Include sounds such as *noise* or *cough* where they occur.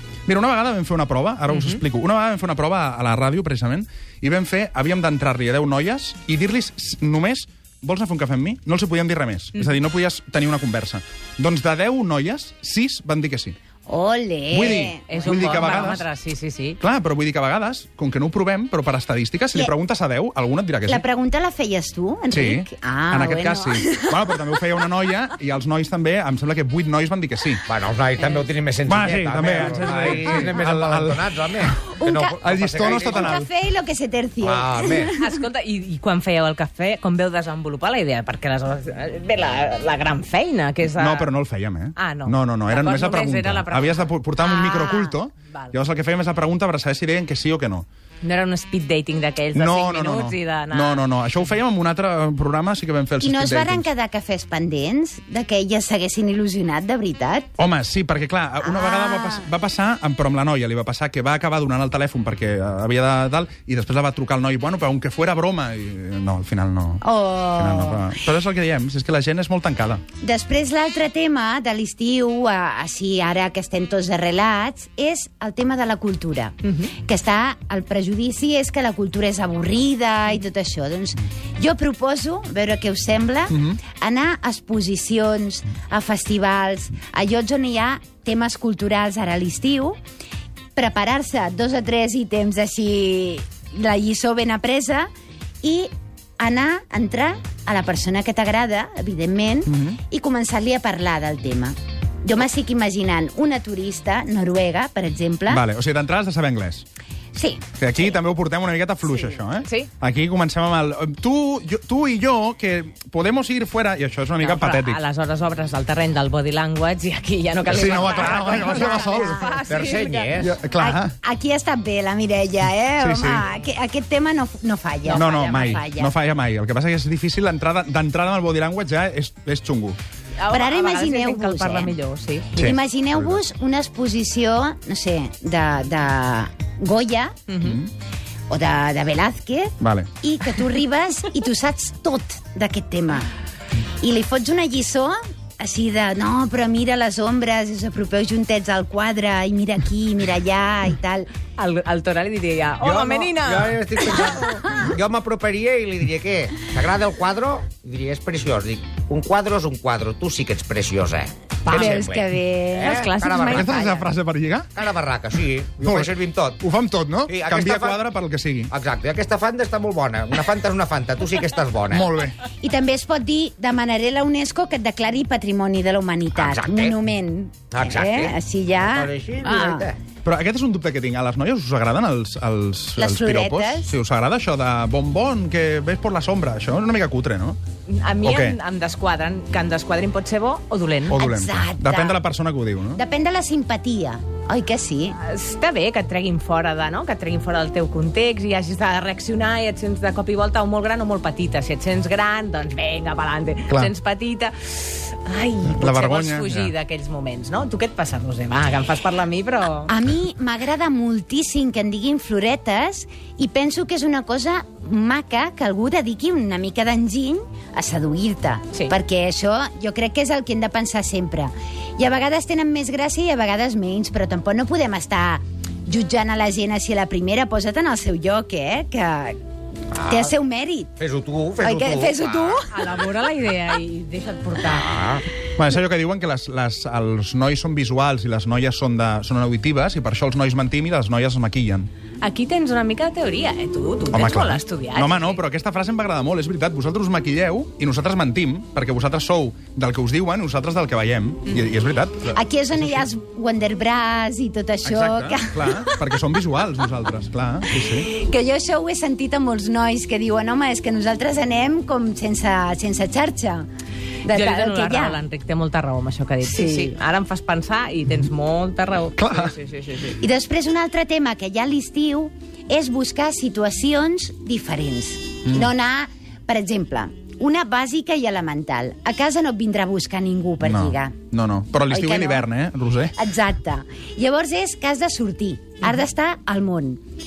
Mira, una vegada vam fer una prova, ara us explico. Una vegada vam fer una prova a- a la ràdio, precisament, i vam fer, havíem d'entrar-li a 10 noies i dir-los només vols anar a fer un cafè amb mi? No els hi podíem dir res més. És a dir, no podies tenir una conversa. Doncs de 10 noies, 6 van dir que sí. Ole! Vull dir- eh, És Vull un dir bon que a vegades- baròmetre, sí, sí, sí. Clar, però vull dir que a vegades, com que no ho provem, però per estadística, si li Le- preguntes a 10, algú et dirà que sí. La pregunta la feies tu, Enric? Sí, Ah, en aquest bueno. cas sí. Bueno, però també ho feia una noia i els nois també, em sembla que 8 nois van dir que sí. Bueno, els nois també ho tenim més senzill. Va, sí, també, Els sí, sí. nois anem més El- el- abandonats, home. Que Un ca- passa El llistó no gaire. *laughs* està Un tan alt. cafè i lo que se tercio. Ah, home. Escolta, i, i quan fèieu el cafè, com veu desenvolupar la idea? Perquè aleshores ve la, la gran feina, que és... No, però no el fèiem, eh? Ah, no. No, no, no era Llavors només la només pregunta. era la pregunta. Havies de pu- portar un Ah, microculto, val. llavors el que fèiem és la pregunta per saber si deien que sí o que no. No era un speed dating d'aquells de no, 5 no, no, minuts no. i d'anar... no, no, no. Això ho fèiem en un altre programa, sí que vam fer els I no es speed varen datings. quedar cafès pendents de que elles s'haguessin il·lusionat, de veritat? Home, sí, perquè clar, una Ah. vegada va, pas va passar, amb, però amb la noia li va passar que va acabar donant el telèfon perquè eh, havia de dalt i després la va trucar el noi, bueno, però aunque fuera broma, i eh, no, al final no. Oh. Al final no però, però és el que diem, si és que la gent és molt tancada. Després, l'altre tema de l'estiu, a- així ara que estem tots arrelats, és el tema de la cultura. Que està... El prejudici és que la cultura és avorrida i tot això. Doncs jo proposo, a veure què us sembla, anar a exposicions, a festivals, a llocs on hi ha temes culturals ara a l'estiu, preparar-se dos o tres ítems així, la lliçó ben apresa, i anar, entrar a la persona que t'agrada, evidentment, mm Mhm. -hmm. i començar-li a parlar del tema. Jo m'estic imaginant una turista noruega, per exemple. Vale, o sigui, d'entrada has de saber anglès. Sí, Que aquí també ho portem una miqueta fluix, sí. això, eh? Sí. Aquí comencem amb el... Tu, jo, tu i jo, que podemos ir fuera... I això és una mica No, no, però patètic. Aleshores obres del terreny del body language i aquí ja no cal... Sí, inventar no, va, clar, res. va, llavors ja va sol. Fàcil, Per seny, que- eh? Jo, clar. a- aquí ha estat bé la Mireia, eh? Sí, Home, sí. aqu- Aquest tema no, no falla. No, no, falla, mai. falla. No falla mai. El que passa que és difícil d'entrada d'entrada amb el body language ja és, és xungo. A- Però ara a vegades imagineu-vos, dicen que el parla eh? millor, sí. Sí. Sí. Imagineu-vos una exposició, no sé, de, de Goya mm Mhm. -hmm. o de, de Velázquez, Vale. i que tu arribes i tu saps tot d'aquest tema. I li fots una lliçó així de, no, però mira les ombres, us apropeu juntets al quadre, i mira aquí, i mira allà, i tal. El, el Tora li diria ja, Jo hola, no- menina! Jo, jo estic pensant... jo m'aproparia i li diria, què? T'agrada el quadro? I diria, és preciós. Dic, un quadro és un quadro. Tu sí que ets preciosa. Què et Veus sembla? Eh? que bé. Els clàssics Cara mai- Aquesta barraca. és la frase per lligar? Cara barraca, sí. Jo Molt ho bé. servir amb tot. Ho fa amb tot, no? Sí, Sí, aquesta Canvia fa- quadre pel que sigui. Exacte, aquesta fanta està molt bona. Una fanta és una fanta, tu sí que estàs bona. Molt bé. I també es pot dir, demanaré a la UNESCO que et declari Patrimoni de la Humanitat. Exacte. Monument. Exacte. Eh? Així ja... Però així, ah. Però aquest és un dubte que tinc. A les noies us agraden els, els, Les els piropos? floretes? Si us agrada això de bombón que ves por la sombra, això és una mica cutre, no? A mi O què? em, em desquadren. Que em desquadrin pot ser bo o dolent. O dolent. Exacte. Depèn de la persona que ho diu, no? Depèn de la simpatia, oi que sí? Està bé que et treguin fora de, no? que et treguin fora del teu context i hagis de reaccionar i et sents de cop i volta o molt gran o molt petita. Si et sents gran, doncs vinga, pelante. Clar. Sents petita... Ai, potser vergonya, vols fugir ja. d'aquells moments, no? Tu què et passa, Roser? Va, que em fas parlar a mi, però... A mi m'agrada moltíssim que en diguin floretes i penso que és una cosa maca que algú dediqui una mica d'enginy a seduir-te. Sí. Perquè això jo crec que és el que hem de pensar sempre. I a vegades tenen més gràcia i a vegades menys, però tampoc no podem estar jutjant a la gent si la primera posa't en el seu lloc, eh? Que té el seu mèrit. Fes-ho tu, Oi fes-ho que- tu. fes-ho tu? Ah. Elabora la idea i deixa't portar. Ah. Bueno, és allò que diuen que les, les, els nois són visuals i les noies són, de, són auditives i per això els nois mentim i les noies es maquillen. Aquí tens una mica de teoria, eh? Tu, tu ho tens molt estudiat. No, home, no, però aquesta frase em va agradar molt, és veritat. Vosaltres us maquilleu i nosaltres mentim, perquè vosaltres sou del que us diuen, nosaltres del que veiem. I, i és veritat. Aquí és on hi ha els Wonderbras i tot això. Exacte, que... clar, perquè som visuals nosaltres, clar. Sí, sí. Que jo això ho he sentit a molts nois que diuen, home, és que nosaltres anem com sense, sense xarxa. Jo li ta- dono del que la hi ha. raó, l'Enric té molta raó amb això que ha dit. Sí. sí, Sí. sí. Ara em fas pensar i tens molta raó. Clar. Sí, sí, sí, sí, sí. I després un altre tema que ja a l'estiu és buscar situacions diferents. Mm. No anar, per exemple, una bàsica i elemental. A casa no et vindrà a buscar ningú per no. lligar. No, no. Però a Oi l'estiu que i no? l'hivern, eh, Roser? Exacte. Llavors és que has de sortir, has d'estar al món.